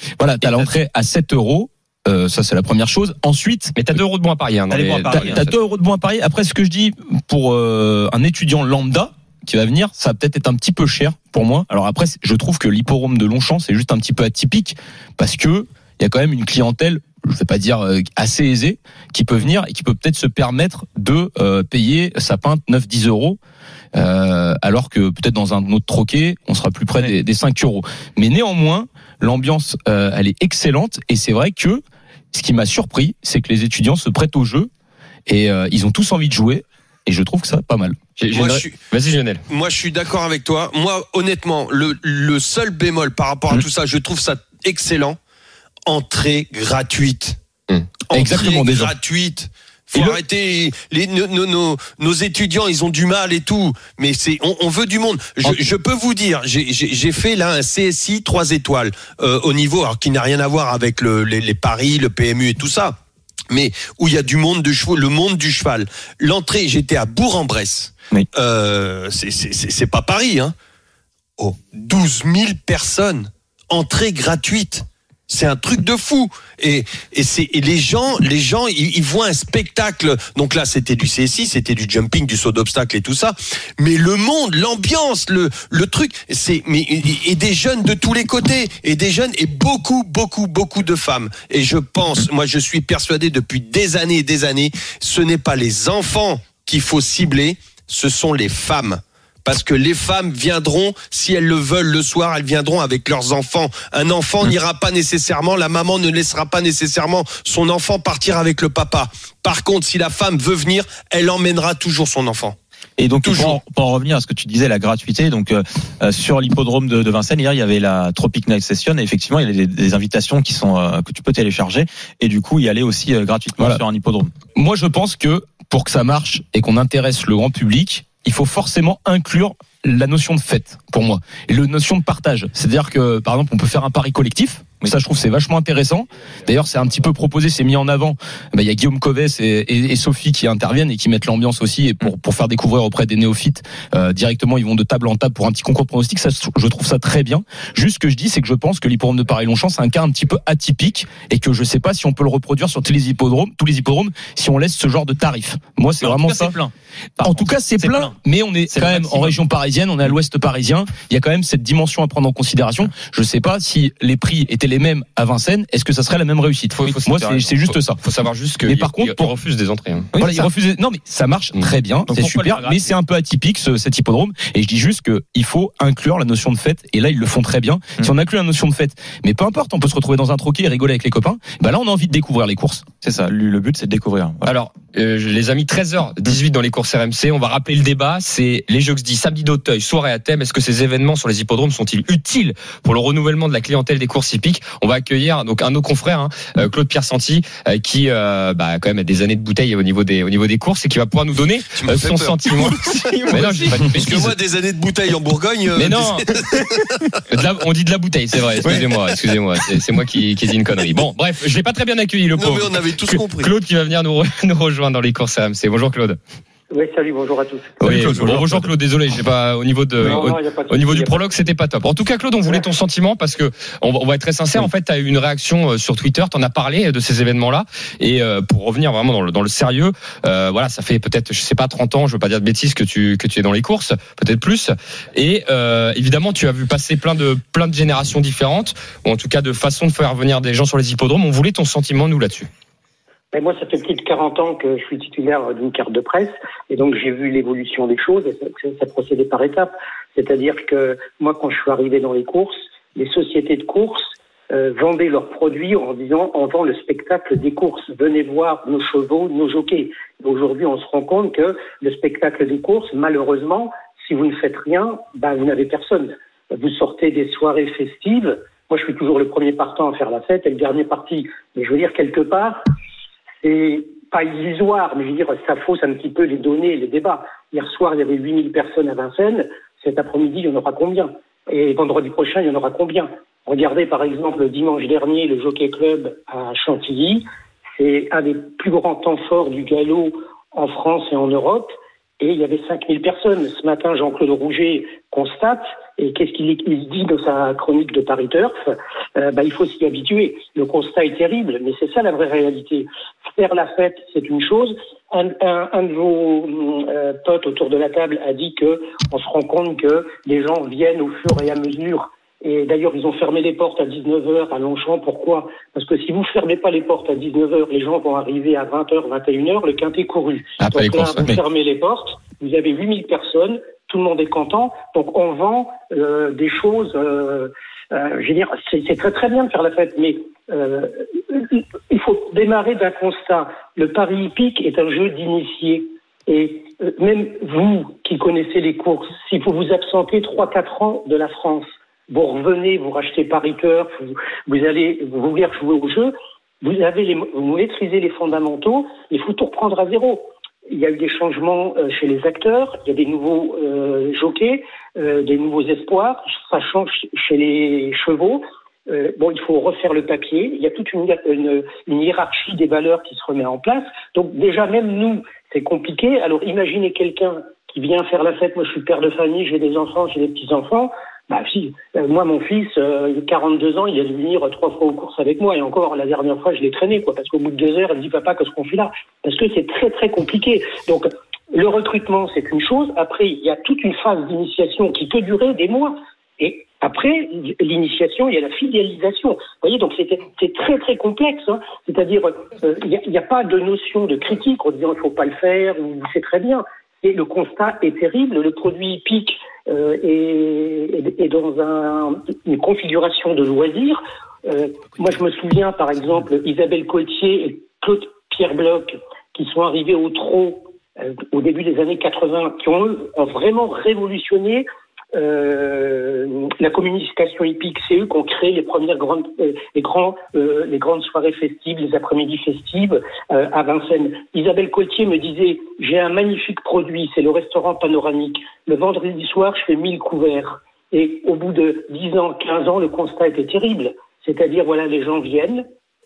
Voilà, t'as l'entrée à 7 euros. Euh, ça, c'est la première chose. Ensuite, mais t'as 2 euros de moins à parier. hein, dans T'as les les- points à dans parier, les- t'as 2 euros de moins à parier. Après, ce que je dis pour euh, un étudiant lambda qui va venir, ça va peut-être être un petit peu cher pour moi. Alors après, c'est- je trouve que l'hipporome de Longchamp, c'est juste un petit peu atypique parce que il y a quand même une clientèle, je vais pas dire euh, assez aisée, qui peut venir et qui peut peut-être se permettre de euh, payer sa pinte 9-10 euros. Euh, alors que peut-être dans un autre troquet, on sera plus près des, des 5 euros. Mais néanmoins, l'ambiance, euh, elle est excellente. Et c'est vrai que ce qui m'a surpris, c'est que les étudiants se prêtent au jeu et euh, ils ont tous envie de jouer. Et je trouve que ça pas mal. J'ai- j'ai Moi, une- je suis- Vas-y Lionel. Moi, je suis d'accord avec toi. Moi, honnêtement, le, le seul bémol par rapport Mm. à tout ça, je trouve ça excellent. Entrée gratuite. Mm. Entrée Exactement, déjà. gratuite. Faut Et le- arrêter. Les, nos, nos- nos- nos étudiants, ils ont du mal et tout. Mais c'est, on, on veut du monde. Je, En- je peux vous dire, j'ai- j'ai j'ai fait là un CSI 3 étoiles euh, au niveau, alors qui n'a rien à voir avec le- les, les paris, le PMU et tout ça. Mais où il y a du monde de chevaux, le monde du cheval. L'entrée, j'étais à Bourg-en-Bresse. Oui. Euh, c'est- c'est c'est- c'est pas Paris. Hein. Oh, 12 000 personnes, entrée gratuite. C'est un truc de fou. Et, et, c'est- et les gens, les gens ils, ils voient un spectacle. Donc là, c'était du CSI, c'était du jumping, du saut d'obstacle et tout ça. Mais le monde, l'ambiance, le, le truc, c'est mais et et des jeunes de tous les côtés, et des jeunes et beaucoup, beaucoup, beaucoup de femmes. Et je pense, moi, je suis persuadé depuis des années et des années, ce n'est pas les enfants qu'il faut cibler, ce sont les femmes. Parce que les femmes viendront, si elles le veulent le soir, elles viendront avec leurs enfants. Un enfant n'ira pas nécessairement, la maman ne laissera pas nécessairement son enfant partir avec le papa. Par contre, si la femme veut venir, elle emmènera toujours son enfant. Et donc, pour en, Toujours. pour en revenir à ce que tu disais, la gratuité, donc euh, euh, sur l'hippodrome de, de Vincennes, hier, il y avait la Tropic Night Session, et effectivement, il y a des, des invitations qui sont euh, que tu peux télécharger, et du coup, y aller aussi euh, gratuitement Voilà. sur un hippodrome. Moi, je pense que pour que ça marche et qu'on intéresse le grand public, il faut forcément inclure la notion de fête, pour moi, et la notion de partage. C'est-à-dire que, par exemple, on peut faire un pari collectif. Ça, je trouve, c'est vachement intéressant. D'ailleurs, c'est un petit peu proposé, c'est mis en avant. Eh ben, Il y a Guillaume Covès et, et- et Sophie qui interviennent et qui mettent l'ambiance aussi. Et pour, pour faire découvrir auprès des néophytes, euh, directement, ils vont de table en table pour un petit concours de pronostic. Ça, je trouve ça très bien. Juste ce que je dis, c'est que je pense que l'hippodrome de Paris-Longchamp, c'est un cas un petit peu atypique et que je sais pas si on peut le reproduire sur tous les hippodromes, tous les hippodromes, si on laisse ce genre de tarif. Moi, c'est Mais Bah, en vraiment tout ça. cas, c'est plein. Par En contre, tout cas, c'est c'est plein, plein. mais on est C'est quand le même en maximum. région parisienne, on est à l'ouest parisien. Il y a quand même cette dimension à prendre en considération. Je sais pas si les prix étaient les mêmes à Vincennes, est-ce que ça serait la même réussite Faut- faut Moi, se c'est faire- c'est juste faut- ça. Faut savoir juste que. Mais par contre, pour- on refuse des entrées. hein. Voilà, il refusait- Non, mais ça marche Mm. très bien, c'est pourquoi le super, paragraphe mais c'est un peu atypique ce- cet hippodrome. Et je dis juste que il faut inclure la notion de fête. Et là, ils le font très bien. Si on inclut la notion de fête, mais peu importe, on peut se retrouver dans un troquet et rigoler avec les copains. Bah là, on a envie de découvrir les courses. C'est ça, le le but, c'est de découvrir. Voilà. Alors, euh, les amis, 13h18 dans les courses RMC. On va rappeler le débat. C'est les Jeux dit samedi d'Auteuil, soirée à thème. Est-ce que ces événements sur les hippodromes sont-ils utiles pour le renouvellement de la clientèle des courses hippiques On va accueillir donc un de nos confrères, hein, euh, Claude Pierre Santi, euh, qui euh, bah, quand même a des années de bouteille au niveau des au niveau des courses et qui va pouvoir nous donner m'as euh, fait son peur. sentiment. mais non, je dis pas de Parce que bêtises. moi, des années de bouteille en Bourgogne. euh, Mais non De la- On dit de la bouteille, c'est vrai. Excusez-moi, excusez-moi. C'est c'est moi qui, qui ai dit une connerie. Bon, bref, je l'ai pas très bien accueilli le Non, mais pauvre. on avait tous Cla- compris. Claude qui va venir nous, re- nous rejoindre dans les courses RMC. Bonjour Claude. Oui, salut, bonjour à tous. Oui, Claude, bon, bonjour Claude, désolé, j'ai pas au niveau de Non, Euh, au, non, y a pas de au niveau du souci, y a pas de prologue, c'était pas top. En tout cas Claude, on voulait ton sentiment parce que on va, on va être très sincère, en fait, tu as eu une réaction euh, sur Twitter, tu en as parlé euh, de ces événements-là et euh, pour revenir vraiment dans le, dans le sérieux, euh, voilà, ça fait peut-être je sais pas 30 ans, je veux pas dire de bêtises que tu que tu es dans les courses, peut-être plus et euh, évidemment, tu as vu passer plein de plein de générations différentes ou en tout cas de façons de faire venir des gens sur les hippodromes, on voulait ton sentiment nous là-dessus. Mais moi, ça fait plus de 40 ans que je suis titulaire d'une carte de presse, et donc j'ai vu l'évolution des choses, et ça, ça procédait par étapes. C'est-à-dire que moi, quand je suis arrivé dans les courses, les sociétés de courses euh, vendaient leurs produits en disant on vend le spectacle des courses, venez voir nos chevaux, nos jockeys. Aujourd'hui, on se rend compte que le spectacle des courses, malheureusement, si vous ne faites rien, ben, vous n'avez personne. Vous sortez des soirées festives. Moi, je suis toujours le premier partant à faire la fête et le dernier parti. Mais je veux dire, quelque part, c'est pas illusoire, mais je veux dire, ça fausse un petit peu les données et les débats. Hier soir, il y avait 8000 personnes à Vincennes. Cet après-midi, il y en aura combien Et vendredi prochain, il y en aura combien Regardez, par exemple, le dimanche dernier, le Jockey Club à Chantilly. C'est un des plus grands temps forts du galop en France et en Europe. Et il y avait 5000 personnes. Ce matin, Jean-Claude Rouget constate, et qu'est-ce qu'il il dit dans sa chronique de Paris Turf Euh, bah, Il faut s'y habituer. Le constat est terrible, mais c'est ça la vraie réalité faire la fête, c'est une chose. Un, un- un de vos mm, euh, potes autour de la table a dit que on se rend compte que les gens viennent au fur et à mesure. Et d'ailleurs, ils ont fermé les portes à 19h à Longchamp. Pourquoi Parce que si vous fermez pas les portes à 19h, les gens vont arriver à 20h, 21h, le quintet couru. Après Ah, les Donc là, courses, vous oui. fermez les portes, vous avez 8000 personnes, tout le monde est content. Donc on vend euh, des choses. euh, euh, je veux dire, c'est c'est très très bien de faire la fête, mais euh, il faut démarrer d'un constat. Le pari hippique est un jeu d'initiés. Et euh, même vous qui connaissez les courses, si vous vous absentez 3-4 ans de la France, vous revenez, vous rachetez Paris Turf, vous, vous allez vous voulez jouer au jeu, vous, avez les, vous maîtrisez les fondamentaux, il faut tout reprendre à zéro. Il y a eu des changements euh, chez les acteurs, il y a des nouveaux euh, jockeys, euh, des nouveaux espoirs, ça change chez les chevaux. Euh, bon, il faut refaire le papier. Il y a toute une, une- une hiérarchie des valeurs qui se remet en place. Donc déjà, même nous, c'est compliqué. Alors imaginez quelqu'un qui vient faire la fête. Moi, je suis père de famille, j'ai des enfants, j'ai des petits-enfants. Bah, si, euh, moi, mon fils, euh, il a 42 ans, il a dû venir trois fois aux courses avec moi. Et encore, la dernière fois, je l'ai traîné, quoi, parce qu'au bout de deux heures, il me dit, papa, qu'est-ce qu'on fait là? Parce que c'est très, très compliqué. Donc, le recrutement, c'est une chose. Après, il y a toute une phase d'initiation qui peut durer des mois. Et après, l'initiation, il y a la fidélisation. Vous voyez, donc c'est c'est très très complexe. hein. C'est-à-dire, euh, il n'y a- il n'y a, pas de notion de critique en disant il ne faut pas le faire ou c'est très bien. Et le constat est terrible. Le produit hippique euh, est, est dans un- une configuration de loisirs. Euh, moi, je me souviens, par exemple, Isabelle Cotier et Claude Pierre Bloch, qui sont arrivés au trot euh, au début des années 80, qui ont, eux, ont vraiment révolutionné euh, la communication hippique, c'est eux qui ont créé les premières grandes, euh, les grands, euh, les grandes soirées festives, les après-midi festives euh, à Vincennes. Isabelle Cotier me disait j'ai un magnifique produit, c'est le restaurant panoramique. Le vendredi soir, je fais 1000 couverts. Et au bout de 10 ans, 15 ans, le constat était terrible. C'est-à-dire, voilà, les gens viennent,